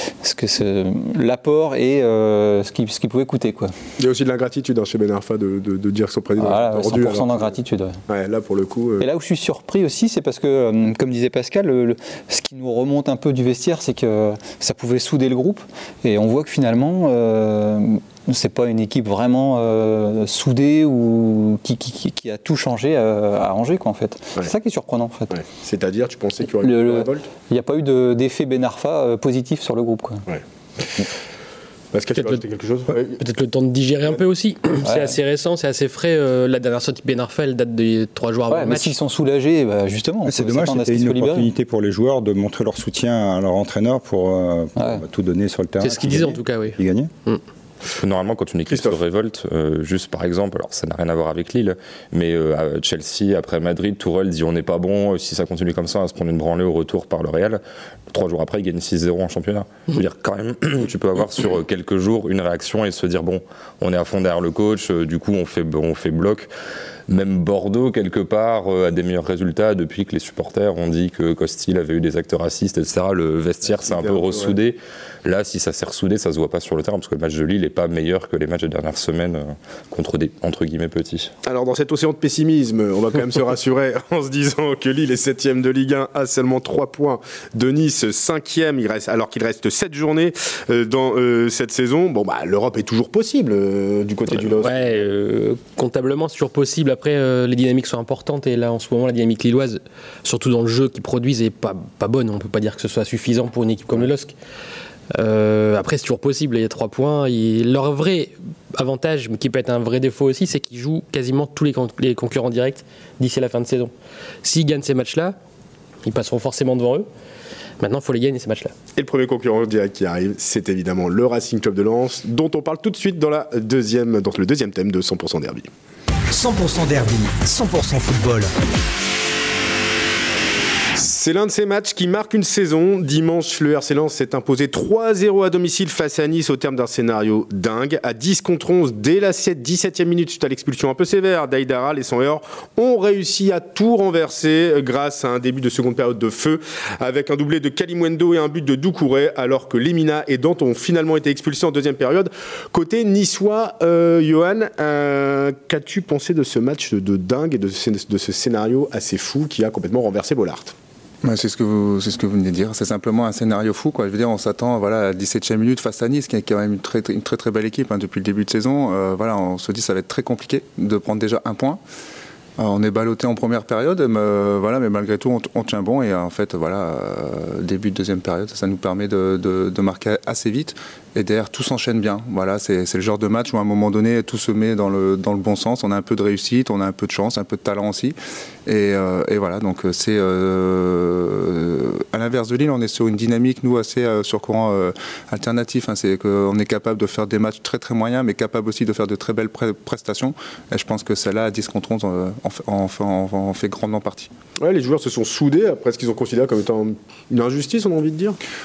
ce que l'apport et ce qu'il ce qui pouvait coûter. Quoi. Il y a aussi de l'ingratitude hein, chez Ben Arfa de, de, dire que son président voilà, 100% d'ingratitude. Ouais. là, pour le coup... Et là où je suis surpris aussi, c'est parce que, comme disait Pascal, ce qui nous remonte un peu du vestiaire, c'est que ça pouvait souder le groupe. Et on voit que finalement, euh, c'est pas une équipe vraiment euh, soudée ou qui, a tout changé euh, à, Angers, quoi, en fait. C'est ça qui est surprenant, en fait. C'est-à-dire, tu pensais qu'il y aurait eu Il n'y a pas eu d'effet Ben Arfa positif sur le groupe, quoi. Pascal, tu Peut-être rajouter quelque chose Peut-être le temps de digérer un peu aussi. C'est assez récent, c'est assez frais. Euh, la dernière sortie de Ben Arfa, elle date de trois jours avant Ouais, le mais s'ils sont soulagés, bah, justement. C'est dommage, c'était qu'ils une opportunité pour les joueurs de montrer leur soutien à leur entraîneur pour, euh, pour, Ouais. tout donner sur le terrain. C'est ce qu'il puis disait en tout cas, oui. Gagner. Parce que Normalement, quand une équipe Christophe. se révolte, euh, juste par exemple, alors ça n'a rien à voir avec Lille, mais euh, à Chelsea, après Madrid, Tourelle dit on n'est pas bon, euh, si ça continue comme ça, on va se prendre une branlée au retour par le Real. Trois jours après, il gagne 6-0 en championnat. Je veux dire, quand même, tu peux avoir sur euh, quelques jours une réaction et se dire bon, on est à fond derrière le coach, du coup on fait, on fait bloc. Même Bordeaux, quelque part, euh, a des meilleurs résultats depuis que les supporters ont dit que Costil avait eu des actes racistes, etc. Le vestiaire s'est un peu Ouais. ressoudé. Là, si ça s'est ressoudé, ça se voit pas sur le terrain, parce que le match de Lille n'est pas meilleur que les matchs des dernières semaines euh, contre des, entre guillemets, petits. Alors dans cet océan de pessimisme, on va quand même se rassurer en se disant que Lille est 7 de Ligue 1 à seulement 3 points de Nice 5 il reste, alors qu'il reste 7 journées euh, dans euh, cette saison. Bon bah l'Europe est toujours possible euh, du côté du LOSC. Ouais, euh, comptablement, c'est toujours possible. Après, euh, les dynamiques sont importantes et là, en ce moment, la dynamique lilloise, surtout dans le jeu qu'ils produisent, est pas, pas bonne. On peut pas dire que ce soit suffisant pour une équipe comme le LOSC. Euh, après, c'est toujours possible. Il y a trois points. Et leur vrai avantage, mais qui peut être un vrai défaut aussi, c'est qu'ils jouent quasiment tous les, les concurrents directs d'ici la fin de saison. S'ils gagnent ces matchs-là, ils passeront forcément devant eux. Maintenant, il faut les gagner ces matchs-là. Et le premier concurrent direct qui arrive, c'est évidemment le Racing Club de Lens, dont on parle tout de suite dans, la deuxième, dans le deuxième thème de 100% Derby. 100% derby, 100% football. C'est l'un de ces matchs qui marque une saison. Dimanche, le RC s'est imposé 3-0 à domicile face à Nice au terme d'un scénario dingue. À 10 contre 11, dès la 17e minute, suite à l'expulsion un peu sévère d'Aïdara, les 100 heures ont réussi à tout renverser grâce à un début de seconde période de feu avec un doublé de Kalimwendo et un but de Doucouré alors que Lemina et Dante ont finalement été expulsés en deuxième période. Côté niçois, euh, Johan, euh, qu'as-tu pensé de ce match de dingue et de ce, de ce scénario assez fou qui a complètement renversé Bollard? C'est ce que vous, c'est ce que vous venez de dire. C'est simplement un scénario fou, quoi. Je veux dire, on s'attend, voilà, à la 17e minute face à Nice, qui est quand même une très, très- une très, très belle équipe hein, depuis le début de saison. Euh, voilà, on se dit, ça va être très compliqué de prendre déjà un point. On est ballotté en première période, mais, euh, voilà, mais malgré tout, on, tient bon. Et euh, en fait, voilà, euh, début de deuxième période, ça nous permet de, marquer assez vite. Et derrière, tout s'enchaîne bien. Voilà, c'est le genre de match où à un moment donné, tout se met dans le, dans le bon sens. On a un peu de réussite, on a un peu de chance, un peu de talent aussi. Et, voilà, donc c'est à l'inverse de Lille, on est sur une dynamique nous assez sur courant alternatif. hein. c'est qu'on est capable de faire des matchs très très moyens, mais capable aussi de faire de très belles prestations. Et je pense que celle-là, à 10 contre 11, euh, en fait, en fait- en- en fait grandement partie. Ouais, les joueurs se sont soudés après ce qu'ils ont considéré comme étant une injustice, on a envie de dire.